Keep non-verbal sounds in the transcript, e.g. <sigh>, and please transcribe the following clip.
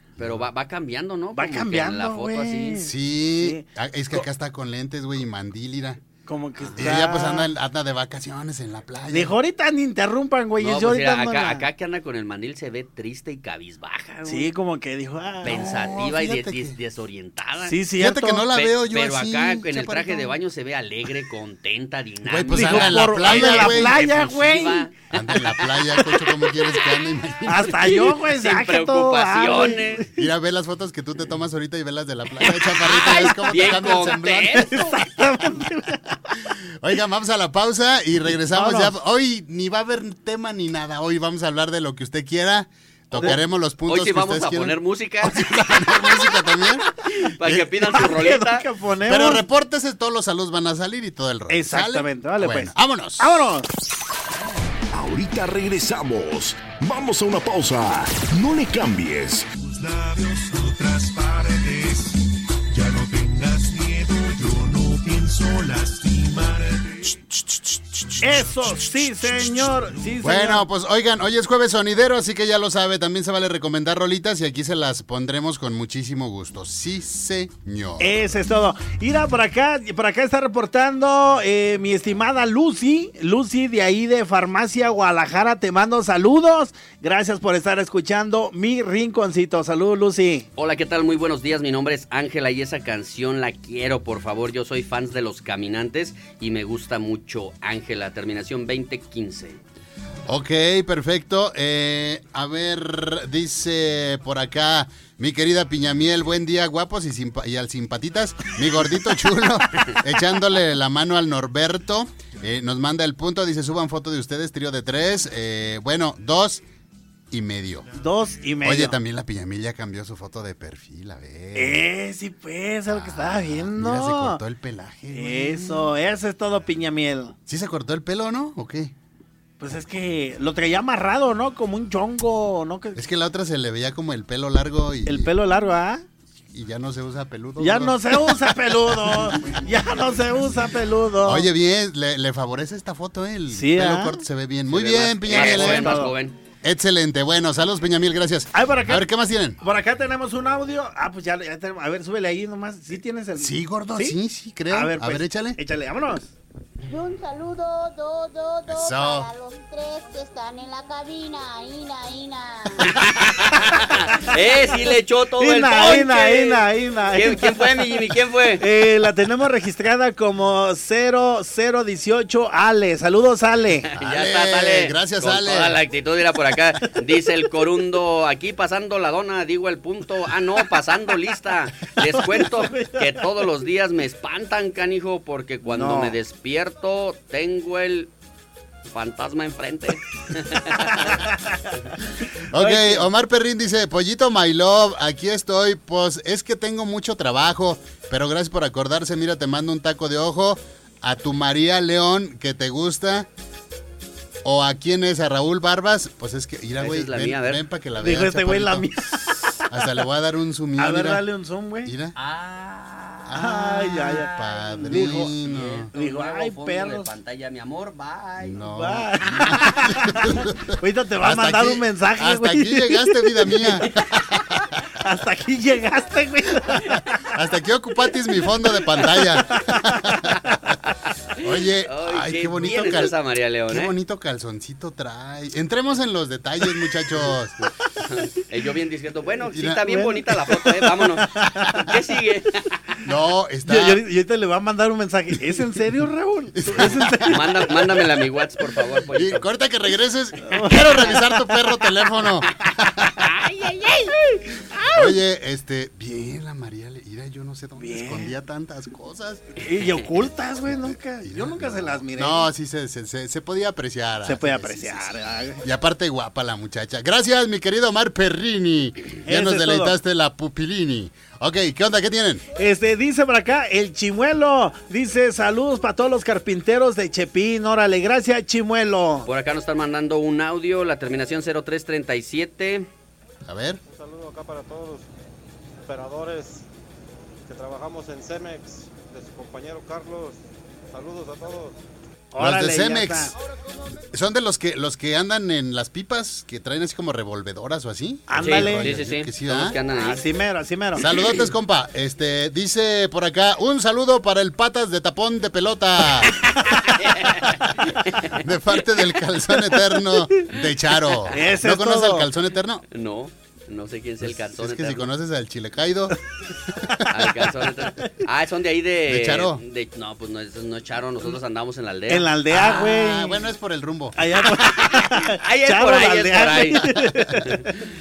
Pero va, va cambiando, ¿no? Va Como que cambiando, en la foto güey. así. Sí, Sí. ah, es que acá está con lentes, güey, y mandil, ira. Como que Y está... ella pues anda, anda de vacaciones en la playa. Dijo, ahorita ni interrumpan, güey. No, yo pues mira, ahorita ando en acá, la- acá que anda con el mandil se ve triste y cabizbaja, güey. Sí, como que dijo... ah, Pensativa y de- fíjate des- que- desorientada. Sí, Fíjate cierto. que no la Pe- veo yo Pero así. acá en el traje chaparrito. de baño se ve alegre, contenta, dinámica. Güey, pues Dijo, anda en la por- playa, anda en la güey. playa, güey. Efusiva. Anda en la playa, cocho, como quieres que ande? <laughs> Imagínate. Hasta yo, güey, Sin saca todo, ah, güey. <laughs> preocupaciones. Mira, ve las fotos que tú te tomas ahorita y ve las de la playa, chaparrita, ves cómo te Bien cambia el semblante. contento. Oiga, vamos a la pausa y regresamos Vámonos. ya. Hoy ni va a haber tema ni nada. Hoy vamos a hablar de lo que usted quiera. Tocaremos los puntos Hoy sí que vamos ustedes a poner quieran. <laughs> música Poner música también. para que <laughs> <laughs> pidan su Ah, roleta. que ponemos. Pero repórtese, todos los saludos van a salir y todo el rollo. ¿sale? Exactamente, vale, Bueno, pues. Vámonos. ¡Vámonos! Ahorita regresamos. Vamos a una pausa. No le cambies. tus labios otras partes. Ya no tengas miedo, yo no pienso lastimarte. Eso, sí, señor. <laughs> Sí, señor. Bueno, pues oigan, hoy es jueves sonidero, así que ya lo sabe, también se vale recomendar rolitas y aquí se las pondremos con muchísimo gusto. Sí, señor. Eso es todo. Mira, por acá, por acá está reportando eh, mi estimada Lucy. Lucy de ahí de Farmacia Guadalajara, te mando saludos. Gracias por estar escuchando mi rinconcito. Saludos, Lucy. Hola, ¿qué tal? Muy buenos días. Mi nombre es Ángela y esa canción la quiero, por favor. Yo soy fans de Los Caminantes y me gusta mucho Ángela. Terminación 2015. Ok, perfecto. Eh, a ver, dice por acá mi querida Piñamiel, buen día, guapos y, simpa- y al simpatitas. Mi gordito <laughs> chulo, echándole la mano al Norberto. Eh, nos manda el punto, dice, suban foto de ustedes, trío de tres. Eh, bueno, dos y medio. Dos y medio. Oye, también la Piñamiel ya cambió su foto de perfil, a ver. Eh, sí, pues, es lo que estaba Ah, viendo. Mira, se cortó el pelaje. Eh. güey. Eso, eso es todo, Piñamiel. ¿Sí se cortó el pelo, no? ¿O qué? Pues es que lo traía amarrado, ¿no? Como un chongo, ¿no? Que- Es que la otra se le veía como el pelo largo y, El pelo largo, ¿ah? y ya no se usa peludo. Ya bro. no se usa <laughs> peludo. ya no se usa peludo. Oye, bien, le, le favorece esta foto, ¿eh? El Sí, pelo ¿ah? corto se ve bien. Muy Se ve bien, más- Piñamiel. Más ¿eh? joven, más Todo. joven. Excelente. Bueno, saludos, Piñamiel, gracias. Ay, para acá. A ver, ¿qué más tienen? Por acá tenemos un audio. Ah, pues ya, ya tenemos. A ver, súbele ahí nomás. ¿Sí tienes el.? Sí, gordo, sí, sí, creo. A ver, pues, échale. Échale, vámonos. Un saludo, do, do, do, Eso. para los tres que están en la cabina, Ina, Ina. <laughs> ¡Eh! Sí le echó todo el Ina, ponche. Ina, Ina, Ina. ¿Quién, quién fue, mi Jimmy? ¿Quién fue? Eh, la tenemos registrada como 0018 Ale. Saludos, <laughs> Ale. Ya está, sale. Gracias, Con Ale. Toda la actitud era por acá. Dice el corundo, aquí pasando la dona, digo el punto. Ah, no, pasando lista. Les cuento que todos los días me espantan, canijo, porque cuando No. me despierto tengo el fantasma enfrente. Ok, Omar Perrín dice, Pollito My Love, aquí estoy, pues es que tengo mucho trabajo, pero gracias por acordarse, mira, te mando un taco de ojo a tu María León, que te gusta, o a quién es, a Raúl Barbas, pues es que, mira, Esa güey, es la ven, mía, a ver. ven para que la veas. Dijo este güey, la chaparrito. Hasta le voy a dar un zoom. A ver, dale un zoom, güey. Mira. Ah, Ay, ay, ay. Padrino. Digo, ay, perros. pantalla, mi amor, bye. No. <laughs> Ahorita te va a Hasta mandar aquí- un mensaje, hasta güey. aquí llegaste, vida mía. <laughs> hasta aquí llegaste, güey. <laughs> Hasta aquí ocupatis mi fondo de pantalla. Oye, ay, Ay, qué qué, bonito bien está cal- esa María León, Qué ¿eh? bonito calzoncito trae. Entremos en los detalles, muchachos. Eh, yo bien discreto. Bueno, sí Mira, está bien bueno. bonita la foto, eh. Vámonos. ¿Qué <laughs> sigue? No, Y, está. y- y ahorita le va a mandar un mensaje. ¿Es en <laughs> serio, Raúl? ¿Es en serio? Mándame mándamela a mi WhatsApp, por favor. pues. Y Pollito. ahorita que regreses, quiero revisar tu perro teléfono. Oye, este, bien la María Le- Mira, yo no sé dónde Bien. escondía tantas cosas. Y, y ocultas, güey, nunca. Yo nunca se las miré. No, sí se, se, se- se podía apreciar. se ah, puede sí, sí, sí, apreciar. ¿verdad, güey? Y aparte guapa la muchacha. Gracias, mi querido Omar Perrini. Ya Eso nos es deleitaste la pupilini. Ok, ¿qué onda? ¿Qué tienen? Este, dice por acá el chimuelo. Dice saludos para todos los carpinteros de Chepín. Órale, gracias, chimuelo. Por acá nos están mandando un audio, la terminación 0337. A ver. Un saludo acá para todos los operadores que trabajamos en Cemex, de su compañero Carlos. Saludos a todos. Órale, los ya de Cemex. está. Son de los que los que andan en las pipas, que traen así como revolvedoras o así. Ándale. Sí, sí, sí. Que sí, Son los ¿ah? que andan ahí. Así mero, así mero. Saludotes, compa. Este, dice por acá, un saludo para el patas de tapón de pelota. de parte del calzón eterno de Charo. Eso ¿No es conoces todo. al calzón eterno? <laughs> No, no sé quién es el calzón. es que si eterno. conoces al chilecaido, Al <laughs> calzón eterno. Ah, son de ahí de. ¿De Charo? de- no, pues no, es- no es Charo, nosotros andamos en la aldea. En la aldea, güey. Ah, bueno, es por el rumbo. Allá <laughs> por- Ahí es Chavo, por la ahí, es por aldea, <laughs> ahí.